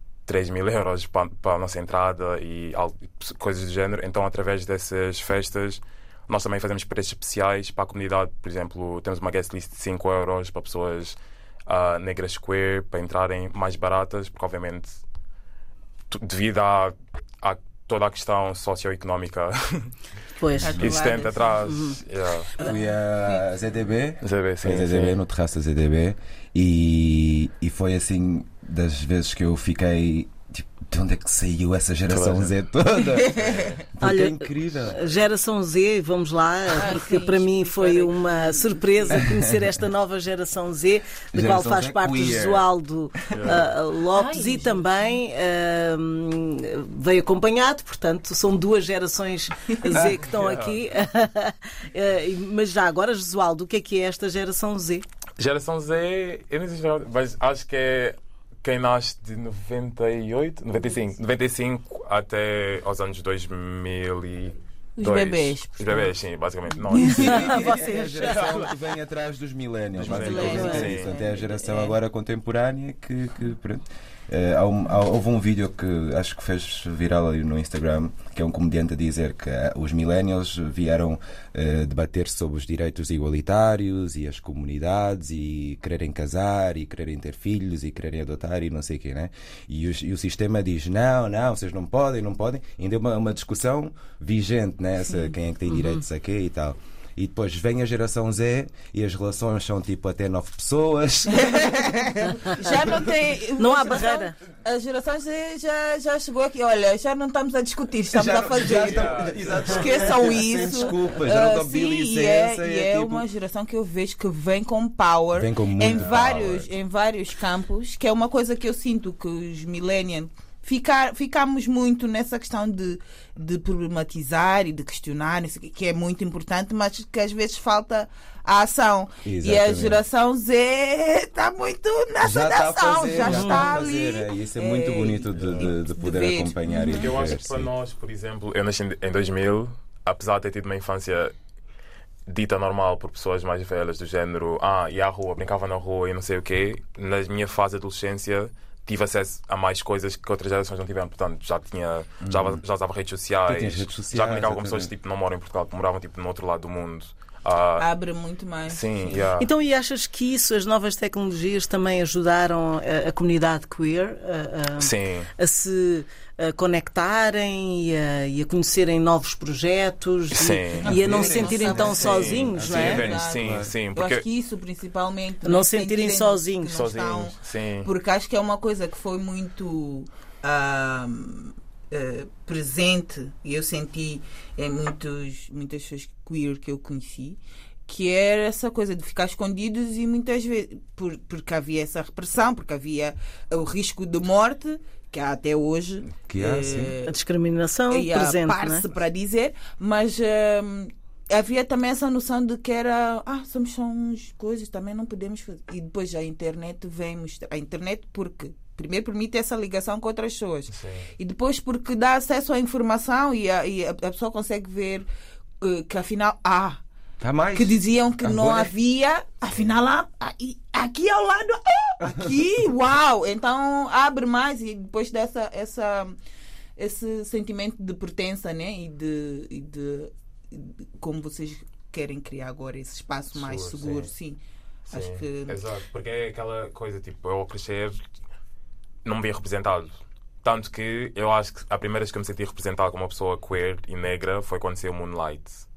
3 mil euros para, para a nossa entrada e coisas do género. Então, através dessas festas, nós também fazemos preços especiais para a comunidade. Por exemplo, temos uma guest list de 5 euros para pessoas ah, negras queer, para entrarem mais baratas, porque, obviamente, devido a toda a questão socioeconómica Pois. Existente atrás. Yeah. Fui a ZDB, ZB, sim, Foi a ZDB, sim. no terraço da ZDB, e, e foi assim das vezes que eu fiquei. De onde é que saiu essa geração a Z toda? Porque Olha, é incrível. Geração Z, vamos lá, porque sim, para mim foi uma surpresa conhecer esta nova Geração Z, da qual Geração faz Z parte o queer. Josualdo ah, Lopes Ai, e também ah, veio acompanhado, portanto, são duas gerações Z que estão aqui. Eh, Mas já agora, Josualdo, o que é que é esta Geração Z? Geração Z, eu não sei mas acho que é quem nasce de 98, 95, 95 até aos anos 2000 e Os dois. bebés, Os bebés, sim, basicamente. Não, É a Vocês. geração que vem atrás dos millennials, millennials, é é a geração agora contemporânea que. que pronto. Eh, há- houve um vídeo que acho que fez viral ali no Instagram, que é um comediante a dizer que ah, os millennials vieram eh, debater sobre os direitos igualitários e as comunidades e quererem casar e quererem ter filhos e quererem adotar e não sei o quê, né? E, os- e o sistema diz: não, não, vocês não podem, não podem. Ainda é uma, uma discussão vigente, né? Essa, quem é que tem direitos a quê e tal. E depois vem a geração Z e as relações são tipo até nove pessoas. Já não tem. Não há barreira. A geração Z já, já chegou aqui. Olha, já não estamos a discutir, estamos Já- a fazer. já. Esqueçam Sem isso. desculpas, já não Ah, estão a pedir sim, e é, licença, e é é tipo- uma geração que eu vejo que vem com power Vem com muito em, power. vários, em vários campos, que é uma coisa que eu sinto que os millennials ficar, ficamos muito nessa questão de, de problematizar e de questionar, isso que é muito importante, mas que às vezes falta a ação. E a Exatamente. geração Z está muito nessa já está a ação, fazer, já, já está a ali. é, E isso é muito É, bonito de, de- de de poder ver. acompanhar e de Eu acho que para nós, por exemplo, eu nasci em 2000, apesar de ter tido uma infância dita normal por pessoas mais velhas, do género, ah, ia à rua, brincava na rua e não sei o quê, na minha fase de adolescência tive acesso a mais coisas que outras gerações não tiveram. Portanto, já tinha, já, já usava redes sociais, redes já sociais, comunicava com pessoas que tipo, não moram em Portugal, que moravam tipo, no outro lado do mundo. Ah, Abre muito mais. sim, yeah. Então, e achas que isso, as novas tecnologias, também ajudaram a, a comunidade queer a, a- sim. a se a conectarem e a, e a conhecerem novos projetos e- Sim. e, a não se sentirem tão sim. sozinhos, Sim, não é? Claro. sim, sim. Eu Porque acho que isso principalmente Não sentirem que sozinhos. não estão- sozinhos, sim. porque acho que é uma coisa que foi muito ahm, eh, presente e eu senti em muitos, muitas pessoas queer que eu conheci que era essa coisa de ficar escondidos e muitas vezes por, porque havia essa repressão, porque havia o risco de morte que há até hoje. Que há, eh, sim. A discriminação e presente, não é? para dizer, mas hum, havia também essa noção de que era ah, somos só uns coisas, também não podemos fazer. E depois a internet vem mostrar. A internet porque primeiro permite essa ligação com outras pessoas. E depois porque dá acesso à informação e a, e a- a pessoa consegue ver eh, que afinal há. Mais. Que diziam que não Agora- havia, afinal há, aqui ao lado, ah, aqui, uau! Então abre mais e depois dessa essa, esse sentimento de pertença, né? E de, e de, de como vocês querem criar agora esse espaço mais Seguro, sim. sim. Acho que Exato, porque é aquela coisa, tipo, eu ao crescer não me via representado. Tanto que eu acho que a primeira vez que eu me senti representado como uma pessoa queer e negra foi quando saiu Moonlight.